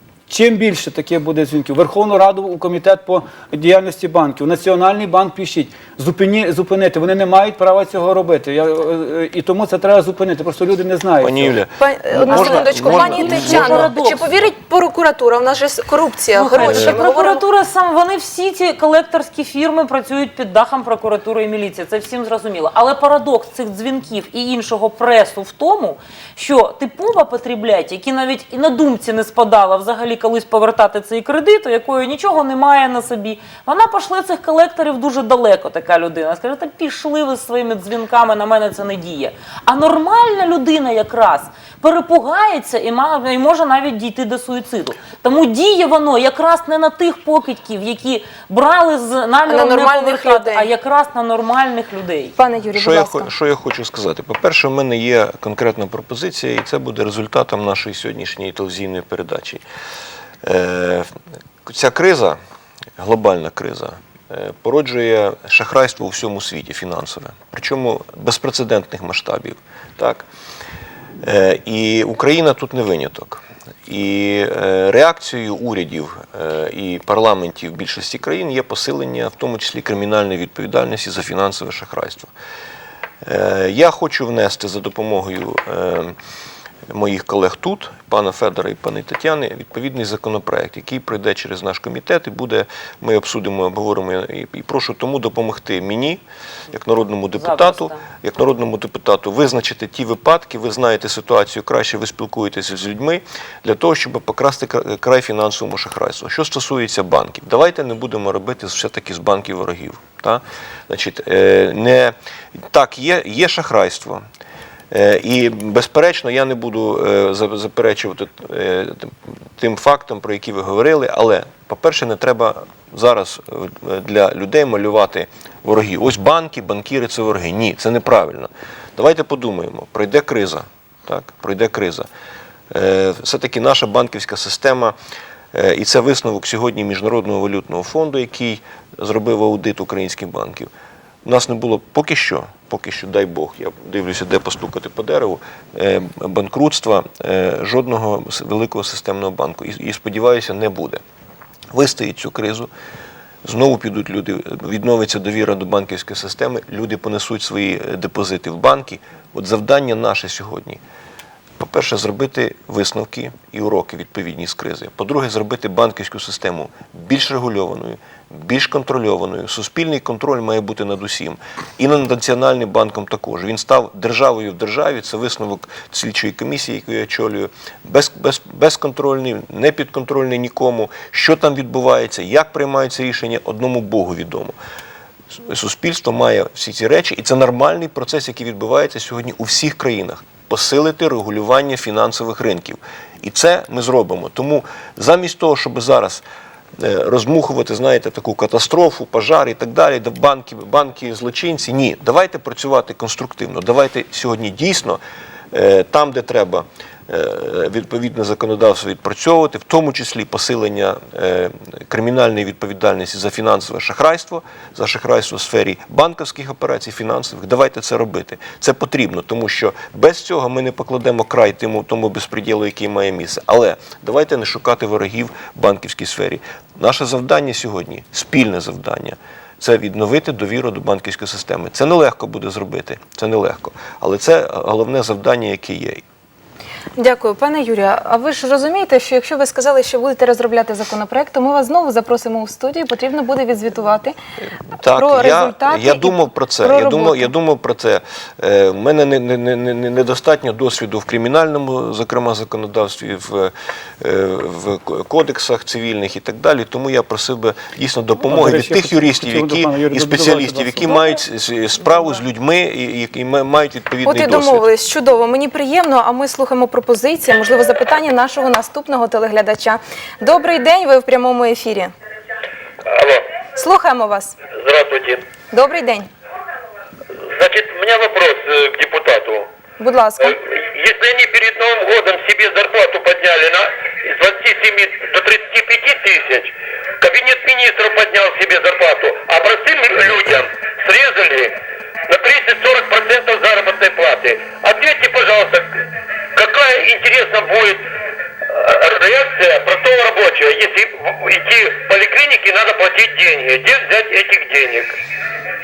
Чим більше таке буде дзвінків, Верховну Раду у комітет по діяльності банків, Національний банк пишіть, зупині, зупинити. Вони не мають права цього робити. Я, е, е, і тому це треба зупинити. Просто люди не знають. Пані. Юля, Пані, одну можна- секундочку, можна- пані Тетяно, чи повірить прокуратура? У нас же корупція, гроші. прокуратура сам вони всі ці колекторські фірми працюють під дахом прокуратури і міліції. Це всім зрозуміло. Але парадокс цих дзвінків і іншого пресу в тому, що типова потрібляють, які навіть і на думці не спадала взагалі колись повертати цей кредит, у якої нічого немає на собі. Вона пошле цих колекторів дуже далеко. Така людина скаже, та пішли ви своїми дзвінками. На мене це не діє. А нормальна людина якраз перепугається і ма- і може навіть дійти до суїциду. Тому діє воно якраз не на тих покидьків, які брали з наміром не нормальних повертати, а якраз на нормальних людей. Пане Юрій, Що будь я, ласка. хо- що я хочу сказати? По-перше, в мене є конкретна пропозиція, і це буде результатом нашої сьогоднішньої телевізійної передачі. Е, ця криза, глобальна криза, е, породжує шахрайство у всьому світі фінансове, причому безпрецедентних масштабів. Так? Е, І Україна тут не виняток. І реакцією урядів і парламентів більшості країн є посилення, в тому числі кримінальної відповідальності за фінансове шахрайство. Я хочу внести за допомогою моїх колег тут, пана Федора і пані Тетяни, відповідний законопроект, який пройде через наш комітет, і буде. Ми обсудимо, обговоримо і, і прошу тому допомогти мені, як народному депутату, як народному депутату, визначити ті випадки. Ви знаєте ситуацію краще, ви спілкуєтеся з людьми для того, щоб покрасти край фінансовому шахрайству. Що стосується банків, давайте не будемо робити все-таки з банків ворогів. Та? Значить, е, не, так, є, є шахрайство. Е, І безперечно, я не буду е, заперечувати е, тим фактам, про які ви говорили, але, по-перше, не треба зараз для людей малювати ворогів. Ось банки, банкіри це вороги. Ні, це неправильно. Давайте подумаємо, пройде криза. Так, пройде криза. Все-таки наша банківська система, і це висновок сьогодні Міжнародного валютного фонду, який зробив аудит українських банків. У нас не було поки що, поки що, дай Бог, я дивлюся, де постукати по дереву, е, банкрутства е, жодного великого системного банку. І, сподіваюся, не буде. Вистоїть цю кризу. Знову підуть люди, відновиться довіра до банківської системи, люди понесуть свої е, депозити в банки. От завдання наше сьогодні. По-перше, зробити висновки і уроки відповідні з кризи. По-друге, зробити банківську систему більш регульованою, більш контрольованою. Суспільний контроль має бути над усім. І над національним банком також. Він став державою в державі. Це висновок слідчої комісії, яку я очолюю. Без, без, безконтрольний, не підконтрольний нікому. Що там відбувається, як приймаються рішення, одному Богу відомо. Суспільство має всі ці речі, і це нормальний процес, який відбувається сьогодні у всіх країнах. Посилити регулювання фінансових ринків. І це ми зробимо. Тому замість того, щоб зараз розмухувати, знаєте, таку катастрофу, пожар і так далі, банки, банки злочинці, ні, давайте працювати конструктивно. Давайте сьогодні дійсно е, там, де треба е, відповідне законодавство відпрацьовувати, в тому числі посилення е, кримінальної відповідальності за фінансове шахрайство, за шахрайство в сфері банківських операцій, фінансових. Давайте це робити. Це потрібно, тому що без цього ми не покладемо край тому, тому безпреділу, який має місце. Але давайте не шукати ворогів в банківській сфері. Наше завдання сьогодні спільне завдання. Це відновити довіру до банківської системи. Це нелегко буде зробити, це нелегко. Але це головне завдання, яке є. Дякую, пане Юрію. А ви ж розумієте, що якщо ви сказали, що будете розробляти законопроект, то ми вас знову запросимо у студію. Потрібно буде відзвітувати Так, про я, результати. я і думав про це. про я думав, я думав про це. Е, в мене не, не, не, не, недостатньо досвіду в кримінальному, зокрема, законодавстві, в, е, в кодексах цивільних і так далі. Тому я просив би дійсно допомоги до речі, від тих юристів, які Юрія і спеціалістів, які Добре. мають справу з людьми і які ма- мають відповідний От і досвід. домовились. Чудово. Мені приємно, а ми слухаємо пропозиція, можливо, запитання нашого наступного телеглядача. Добрий день, ви в прямому ефірі. Алло. Слухаємо вас. Здравствуйте. Добрий день. Значить, у меня вопрос е, к депутату. Будь ласка. Э, Если они перед Новым годом себе зарплату подняли на 27 до 35 тысяч, кабинет министров поднял себе зарплату, а простым людям срезали на 30-40% заработной плати. Ответьте какая, интересно, будет э, реакция простого рабочего, если идти в поликлинике надо платить деньги. Где взять этих денег?